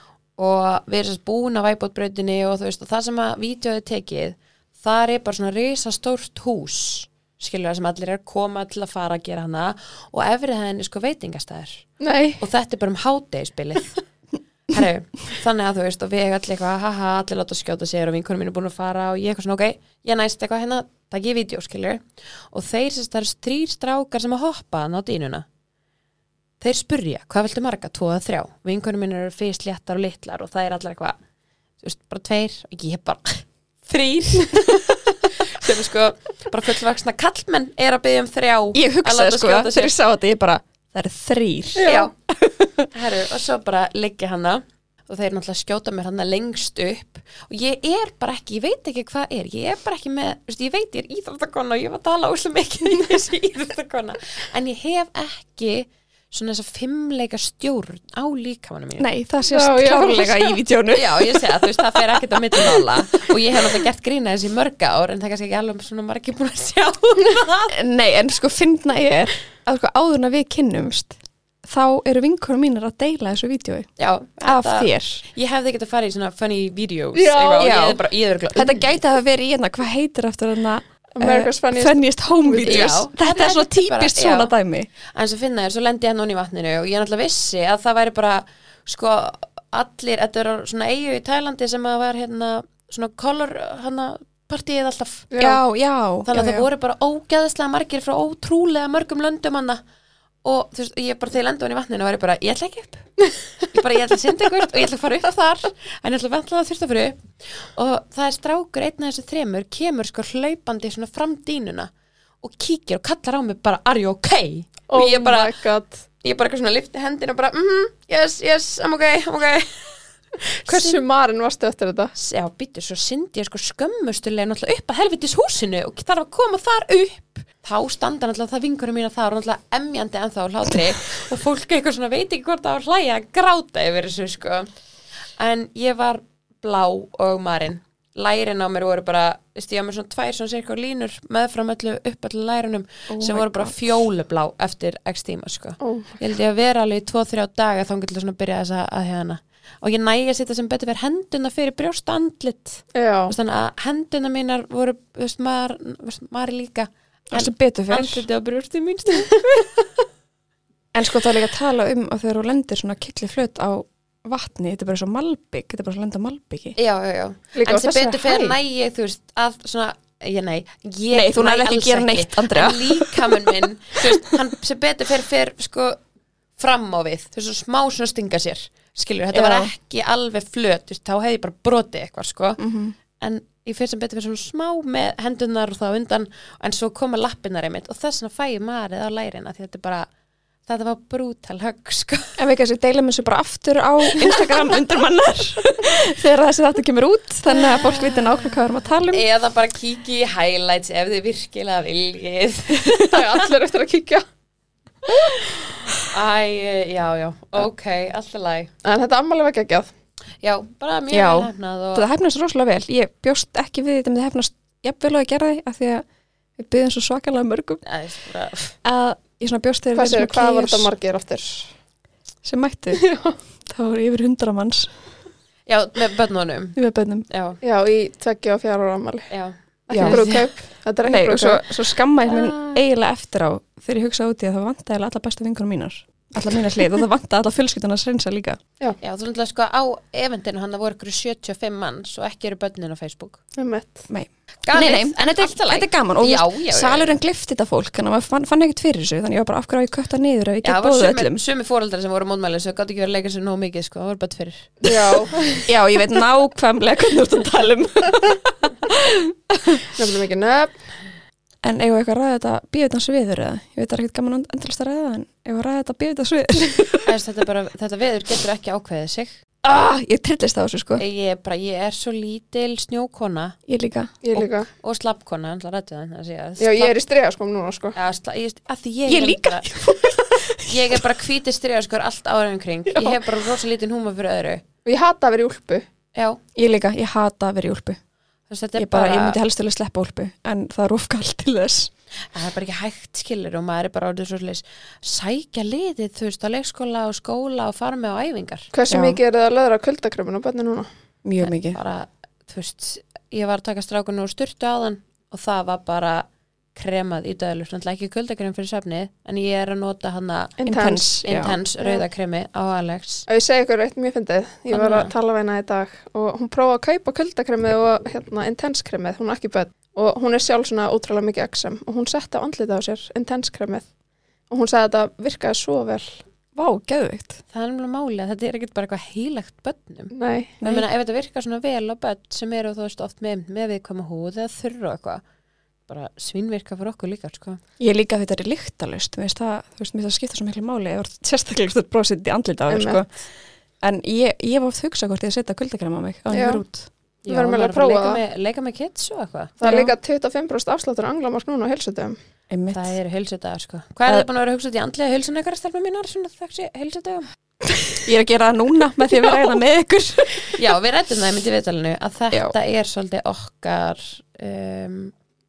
og við erum sérst búin að væbótbrautinni og þú veist, og það sem að vídeoði tekið, þar er bara svona risastórt hús, skilur það sem allir er að koma til að fara að gera hana og efrið henni sko veitingastæður Nei. og þetta er bara um hádegisbilið Herru, þannig að þú veist og við allir eitthvað, haha, allir láta skjóta sér og vinkunum mín er búin að fara og ég eitthvað svona, ok, ég næst eitthvað hérna, takk ég vídeo, skilur og þeir sem það eru þrýr strákar sem að hoppa hann á dýnuna þeir spurja, hvað viltu marga, tvo að þrjá vinkunum mín eru fyrst léttar og litlar og það er allir eitthvað, þú veist, bara tveir og ég bara, þrýr sem er sko, bara fullvaksna kallmenn er að byggja um þrjá Ég að láta hugsaði sko, skjóta sér. þegar ég sá þetta, ég bara, það eru þrýr. Já, herru, og svo bara liggja hana og þeir náttúrulega skjóta mér hana lengst upp og ég er bara ekki, ég veit ekki hvað er ég er bara ekki með, þú veist, ég veit ég er íþróttakona og ég var að tala úslega mikið í þessi íþróttakona, en ég hef ekki svona þessa fimmleika stjórn á líkamanum mínu Nei, það sést Já, já, klárlega já. í vídjónu. Já, ég segi að þú veist, það fer ekkert á milli nála og ég hef náttúrulega gert grína þessi mörg ár en það er kannski ekki alveg svona margir búin að sjá það Nei, en sko fyndna er að sko áðurna við kynnumst þá eru vinkunum mínar að deila þessu vídjói Já, af þetta- þér. Ég hefði getað farið í svona funny videos Já, eitthvað, og já. Ég er bara, ég er glöð Þetta gæti að vera í hérna, hvað heitir aftur hérna? eh, America's Funniest- funniest Home Videos. Já. Þetta er Þetta er svo bara- típist já. svona dæmi. en svo finna þér, svo lendi ég hann onni í vatninu og ég náttúrulega vissi að það væri bara sko allir, þetta er svona eigu í Tælandi sem að var hérna svona color hana partíið alltaf Já. Já, já. þannig að já, það voru bara ógæðislega margir frá ótrúlega mörgum löndum hana og þú veist, ég bara þegar ég lendi hann í vatninu var ég bara, ég ætla ekki upp ég bara, ég ætla að synda ykkur og ég ætla að fara upp þar en ég ætla að vantla það þurft að fara upp og það er strákur einn af þessu þremur kemur sko hlaupandi svona fram dýnuna og kíkir og kallar á mig bara, are you okay? Oh og ég bara, my god. ég bara eitthvað svona lifti hendina og bara, mhm, yes, yes, I'm okay, I'm okay Hversu marinn varstu eftir þetta? Já, býttu, svo syndi ég sko skömmustulega náttúrulega upp að helvitis húsinu og þarf að koma þar upp þá standa náttúrulega það vingurum mína þar og náttúrulega emjandi ennþá úr hlátri og fólk eitthvað svona veit ekki hvort það var hlæja að gráta yfir þessu sko en ég var blá og marinn lærin á mér voru bara, veist ég á mér svona tvær svona sirka línur meðfram öllu upp öllu lærunum Oh sem my voru bara God. fjólublá eftir x tíma sko Oh. ég held ég að vera alveg í 2-3 daga þá getur svona að byrja þess að, að hérna og ég nægja sitt sem betur fyrir henduna fyrir brjóst og andlit Þú Já. veist, þannig að henduna mínar voru þú veist, maður, þú veist, maður er líka Alltaf betur sko. fyrr. andliti og brjósti mín stund En En sko það er líka að tala um að þegar þú lendir svona killi flöt á vatni, þetta er bara svo malbygg, þetta er bara svo að lenda á malbyggi. já, já, já Líka en á sem þessari betur fyrir hæð. næ ég þú veist að svona, ég næ ég Nei, þú nærð ekki að alls gera neitt, Andrea. en líkamun minn, þú veist, hann sem betur fyrir fyrir sko fram á við þú veist, svo smá svona stinga sér skilur, þetta Já. var ekki alveg flöt þú veist, þá hefði ég bara brotið eitthvað sko Mhm. en ég fyrir sem betur fyrir svona smá með hendunar og þá undan en svo koma lappinnar einmitt og þess vegna fæ ég marið á lærina því þetta er bara þetta var brútal högg sko En við kannski deilum þessu bara aftur á Instagram undir mannar þegar þessi þáttu kemur út, þannig að fólk viti nákvæmlega hvað við erum að tala um. eða bara kíki í highlights ef þið virkilega viljið Það er allir eftir að kíkja. Æ, eh, já, já, ok, alltaf læg En þetta ammali var geggjað. Já, bara mjög Já. vel hefnað og Þetta hefnast rosalega vel. Ég bjóst ekki við þetta með hefnast jafnvel og að gera því að því að við byggðum svo svakalega mörgum Æ, þú veist, bara- að ég svona bjóst þegar Hvað séu, hvað var þetta marg margir aftur? sem mættu. Það voru yfir hundra manns Já, með bönnunum við bönnum. Já, Já, í tveggja og fjara ára ammali. já, Já. Ekki brúðkaup. Þetta er Nei, ekki og svo, brúðkaup. svo skamma ég minn Ah. eiginlega eftir á þegar ég hugsaði út í að það vantaði allar bestu vinkunum mínar allar mínar hlið og það vantaði allar fjölskyldan að srensa líka já, þú veist sko á eventinu hann það voru ykkur 75 manns og ekki eru bönnin á Facebook Einmitt. Nei, Galið, nei, en þetta, er- allt í lagi. þetta er gaman og Já, þú já, veist, já. salurinn glifti þetta fólk þannig að maður fann, fann ekkert fyrir þessu þannig ég var bara af hverju á ég kötta niður ef ég Já, það get var bóðið sumi, öllum sumi fóreldrar sem voru mótmælið sem gátt ekki verið að leika sér nóg mikið sko, það voru bönn fyrir Já, Já, ég veit nákvæmlega hvernig þú ert að tala um nefnum ekki nefn. En eigum við eitthvað að ræða þetta bíðutans viður eða? Ég veit það er ekkert gaman að endalast að ræða en eigum við að ræða þetta bíðutans viður Þess, þetta, er bara, þetta veður getur ekki ákveðið sig ah, Ég trillist á þessu sko ég, er bara, ég er svo lítil snjókona Ég líka Ég líka. og slappkona, alltaf rættu það þannig að segja, Já, ég er í stregaskóm núna, sko. Já, sla, ég, að því ég, Ég líka. er bara- Ég er bara hvítið strjáskar allt ára um kring Ég hef bara rosa lítinn húma fyrir öðru Og ég hata að vera í úlpu. Já, Ég líka, ég hata að vera í úlpu þess að þetta er Ég, bara, bara, ég myndi helst alveg sleppa úlpu en það er ofkall til þess Það er bara ekki hægt skilur og maður er bara orðið svo slis Sækja liðið, þú veist, á leikskóla og skóla og fara með á æfingar Hversu Já. mikið er það að löðra kuldakrömmun á bönni núna? mjög mikið Bara, þú veist, ég var að taka strákun og styrtu áðan og það var bara kremað í döðlur, náttúrulega ekki kuldakrem fyrir svefnið, en ég er að nota hana Intense, já. intense rauðakremi á Alex Ef ég segi ykkur eitt mjög fyndið, ég var að Þannig. tala við hana í dag og hún prófaði að kaupa kuldakremið og hérna, intense-kremið, hún er ekki bönn og hún er sjálf svona ótrúlega mikið exem og hún setti á andlita á sér intense-kremið og hún sagði að þetta virkaði svo vel. Vá, geðvikt Það er náttúrulega máli að þetta er ekkert bara eitthvað heilagt bönnum Nei, Ég meina, ef þetta virkar svona vel á börn sem eru þú veist oft með, með viðkvæma húð eða þurru eitthvað, bara svinvirka fyrir okkur líka, sko. Ég líka þetta er lyktalust, mér finnst það, þú veist, mér finnst það skipta svo miklu máli, ég var sérstaklega stöld brosið í andlita á þér, sko. Einmitt. En ég, ég var oft hugsa hvort ég að setja kuldakrema á mig, á Já. mér út. Við verðum maður eiginlega að er bara prófa leika það. með, leika með kids og eitthvað. það Já. er líka 25% afsláttur á anglamark núna á helsutum. Einmitt. Það eru heilsutagar, sko. Hvað er Það- það búin að vera hugsað í andlega heilsun eitthvað stelpa mínar, svona þessi heilsutagum? Ég er að gera það núna með því að vera eða með ykkur. Já, við rættum það í myndi viðtalinu að þetta Já. er svolítið okkar um,